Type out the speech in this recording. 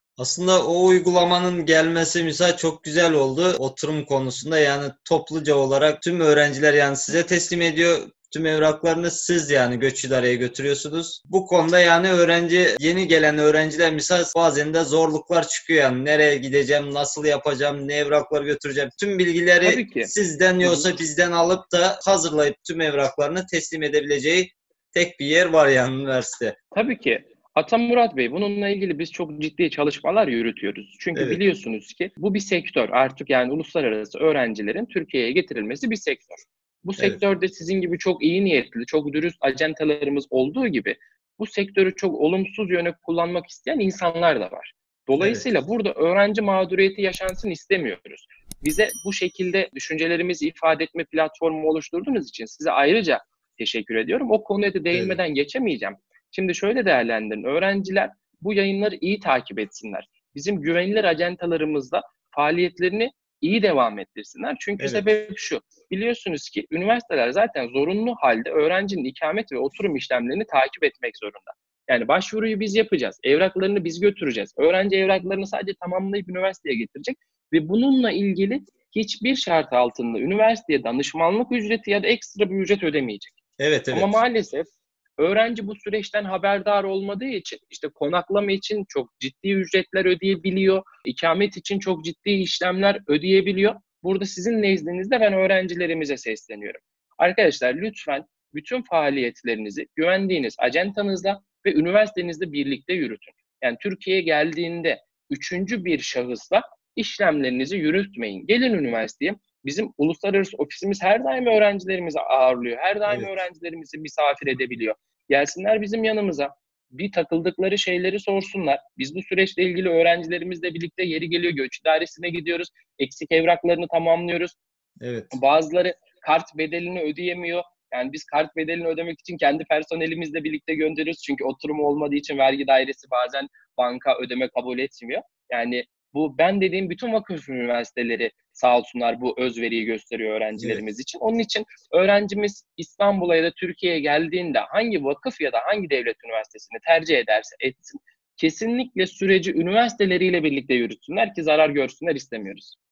Aslında o uygulamanın gelmesi misal çok güzel oldu oturum konusunda yani topluca olarak tüm öğrenciler yani size teslim ediyor tüm evraklarını siz yani göç idareye götürüyorsunuz. Bu konuda yani öğrenci yeni gelen öğrenciler misal bazen de zorluklar çıkıyor yani nereye gideceğim, nasıl yapacağım, ne evraklar götüreceğim. Tüm bilgileri sizden yoksa bizden alıp da hazırlayıp tüm evraklarını teslim edebileceği tek bir yer var yani üniversite. Tabii ki. Atan Murat Bey bununla ilgili biz çok ciddi çalışmalar yürütüyoruz. Çünkü evet. biliyorsunuz ki bu bir sektör. Artık yani uluslararası öğrencilerin Türkiye'ye getirilmesi bir sektör. Bu evet. sektörde sizin gibi çok iyi niyetli, çok dürüst acentalarımız olduğu gibi bu sektörü çok olumsuz yöne kullanmak isteyen insanlar da var. Dolayısıyla evet. burada öğrenci mağduriyeti yaşansın istemiyoruz. Bize bu şekilde düşüncelerimizi ifade etme platformu oluşturduğunuz için size ayrıca teşekkür ediyorum. O konuya da değinmeden evet. geçemeyeceğim. Şimdi şöyle değerlendirin. Öğrenciler bu yayınları iyi takip etsinler. Bizim güvenilir acentalarımızla faaliyetlerini iyi devam ettirsinler. Çünkü evet. sebep şu. Biliyorsunuz ki üniversiteler zaten zorunlu halde öğrencinin ikamet ve oturum işlemlerini takip etmek zorunda. Yani başvuruyu biz yapacağız. Evraklarını biz götüreceğiz. Öğrenci evraklarını sadece tamamlayıp üniversiteye getirecek ve bununla ilgili hiçbir şart altında üniversiteye danışmanlık ücreti ya da ekstra bir ücret ödemeyecek. Evet, evet. Ama maalesef Öğrenci bu süreçten haberdar olmadığı için işte konaklama için çok ciddi ücretler ödeyebiliyor. ikamet için çok ciddi işlemler ödeyebiliyor. Burada sizin nezdinizde ben öğrencilerimize sesleniyorum. Arkadaşlar lütfen bütün faaliyetlerinizi güvendiğiniz acentanızla ve üniversitenizle birlikte yürütün. Yani Türkiye'ye geldiğinde üçüncü bir şahısla işlemlerinizi yürütmeyin. Gelin üniversiteye. Bizim uluslararası ofisimiz her daim öğrencilerimizi ağırlıyor. Her daim evet. öğrencilerimizi misafir edebiliyor. Gelsinler bizim yanımıza. Bir takıldıkları şeyleri sorsunlar. Biz bu süreçle ilgili öğrencilerimizle birlikte yeri geliyor göç idaresine gidiyoruz. Eksik evraklarını tamamlıyoruz. Evet. Bazıları kart bedelini ödeyemiyor. Yani biz kart bedelini ödemek için kendi personelimizle birlikte gönderiyoruz. Çünkü oturum olmadığı için vergi dairesi bazen banka ödeme kabul etmiyor. Yani bu ben dediğim bütün vakıf üniversiteleri sağ olsunlar bu özveriyi gösteriyor öğrencilerimiz evet. için. Onun için öğrencimiz İstanbul'a ya da Türkiye'ye geldiğinde hangi vakıf ya da hangi devlet üniversitesini tercih ederse etsin kesinlikle süreci üniversiteleriyle birlikte yürütsünler ki zarar görsünler istemiyoruz.